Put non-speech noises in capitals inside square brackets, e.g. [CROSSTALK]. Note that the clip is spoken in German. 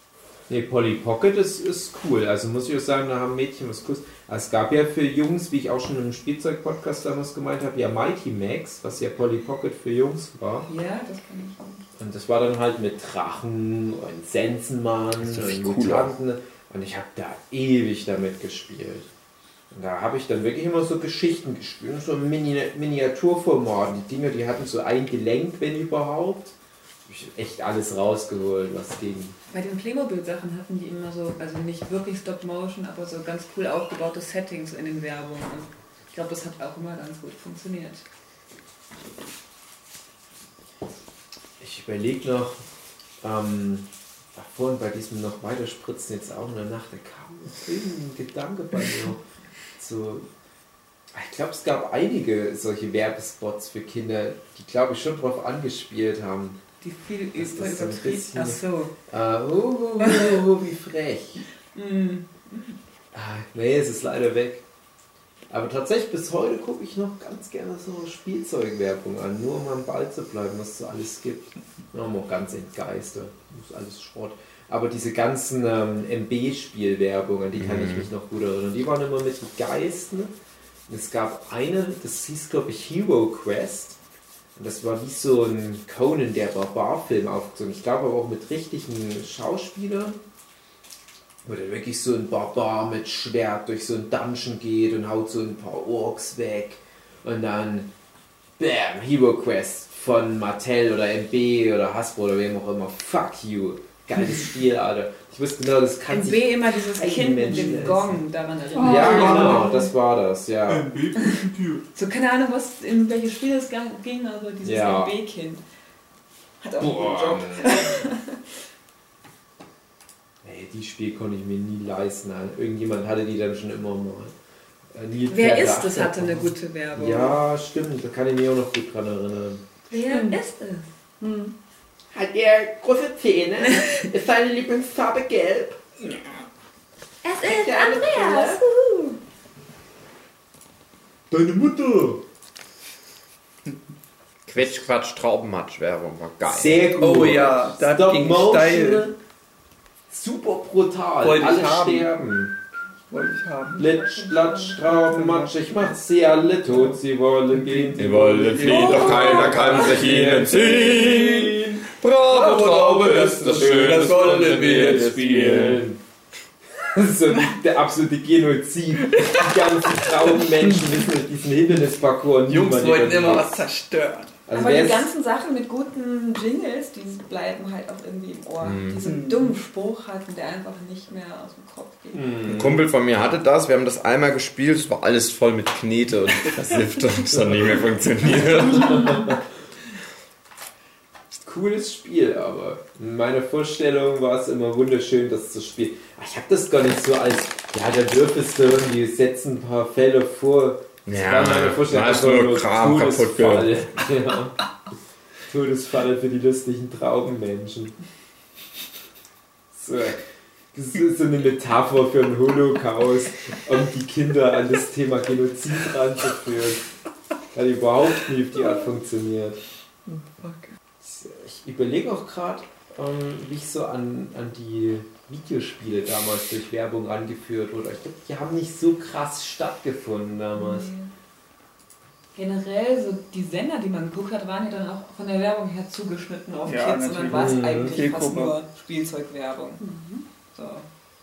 Nee, Polly Pocket ist, ist cool. Also muss ich auch sagen, da haben Mädchen was Cooles. Es gab ja für Jungs, wie ich auch schon im Spielzeug-Podcast damals gemeint habe, ja Mighty Max, was ja Polly Pocket für Jungs war. Ja, das kann ich auch. Und das war dann halt mit Drachen und Sensenmann und cooler. Mutanten. Und ich habe da ewig damit gespielt. Und da habe ich dann wirklich immer so Geschichten gespielt, so Mini Miniaturformat. Die Dinger, die hatten so ein Gelenk, wenn überhaupt. Ich echt alles rausgeholt, was ging. Bei den Playmobil-Sachen hatten die immer so, also nicht wirklich Stop-Motion, aber so ganz cool aufgebaute Settings in den Werbungen. Und ich glaube, das hat auch immer ganz gut funktioniert. Ich überlege noch, ähm, war vorhin bei diesem noch weiter spritzen jetzt auch in der Nacht, da kam irgendein Gedanke bei mir. So, ich glaube, es gab einige solche Werbespots für Kinder, die, glaube ich, schon drauf angespielt haben. Die viel Das über ist so ein übertrieben. bisschen- Ach so. Oh, oh, oh, oh, wie frech. [LAUGHS] Mm. Ah, nee, es ist leider weg. Aber tatsächlich bis heute gucke ich noch ganz gerne so Spielzeugwerbung an, nur um am Ball zu bleiben, was es so alles gibt. Auch ganz entgeistert. Das ist alles Schrott. Aber diese ganzen ähm, MB-Spielwerbungen, die kann ich mich noch gut erinnern. Die waren immer mit Geisten. Und es gab eine, das hieß glaube ich Hero Quest. Und das war wie so ein Conan der Barbar-Film aufgezogen. Ich glaube aber auch mit richtigen Schauspielern. Wo der wirklich so ein Barbar mit Schwert durch so ein Dungeon geht und haut so ein paar Orks weg. Und dann, bam, Hero Quest von Mattel oder MB oder Hasbro oder wem auch immer. Fuck you. Geiles Spiel, Alter. Ich wusste genau, das kann Im sich... Immer dieses Kind mit dem. Gong, daran erinnert. Ja, Oh. genau, das war das, ja. So, keine Ahnung, was in welches Spiel es ging, aber dieses Ja. MB-Kind hat auch einen guten Boah. Job. [LAUGHS] Ey, die Spiel konnte ich mir nie leisten. Irgendjemand hatte die dann schon immer mal. Äh, nie Wer ist es, hatte eine gute Werbung. Ja, stimmt, da kann ich mich auch noch gut dran erinnern. Wer Stimmt. ist es? Hm. Hat er große Zähne? [LAUGHS] ist seine Lieblingsfarbe gelb? Es ist Ja, Andreas. Deine Mutter! Quetsch, Quatsch, Traubenmatsch-Werbung war geil. Sehr gut. Oh ja, da Stop ging Motion. steil. Super brutal. Wollte ich Alle haben. sterben. Wollte ich haben. Litsch, Latsch, Traubenmatsch, ich mach sie alle tot, sie wollen gehen. Sie wollen fliehen, doch keiner kann sich ihnen ziehen. Bravo, Traube ist das schön, das wollen wir jetzt spielen. [LAUGHS] Das ist so der absolute Genozid. Die ganzen Traubenmenschen wissen durch diesen Hindernisparcours Jungs wollten immer was zerstören. Also aber die ganzen Sachen mit guten Jingles, die bleiben halt auch irgendwie im Ohr. Mhm. Diesen dummen Spruch hatten, der einfach nicht mehr aus dem Kopf geht. Hm. Ein Kumpel von mir hatte das, wir haben das einmal gespielt, es war alles voll mit Knete und [LAUGHS] versifft und es hat nicht mehr funktioniert. [LAUGHS] Cooles Spiel, aber in meiner Vorstellung war es immer wunderschön, das zu spielen. Aber ich habe das gar nicht so als, ja, da dürfest du irgendwie setzen ein paar Fälle vor. Das [LAUGHS] Ja, da ist nur Kram kaputt Todesfall. Ja. Todesfalle für die lustigen Traubenmenschen. So. Das ist so eine Metapher für den Holocaust, um die Kinder an das Thema Genozid ranzuführen. Hat überhaupt nie auf die Art funktioniert. Ich überlege auch gerade, ähm, wie ich so an, an die Videospiele damals durch Werbung rangeführt wurde. Ich glaube, die haben nicht so krass stattgefunden damals. Generell, so die Sender, die man geguckt hat, waren ja dann auch von der Werbung her zugeschnitten auf Ja, Kids und dann war es Mhm. eigentlich fast Zielgruppe. nur Spielzeugwerbung. So.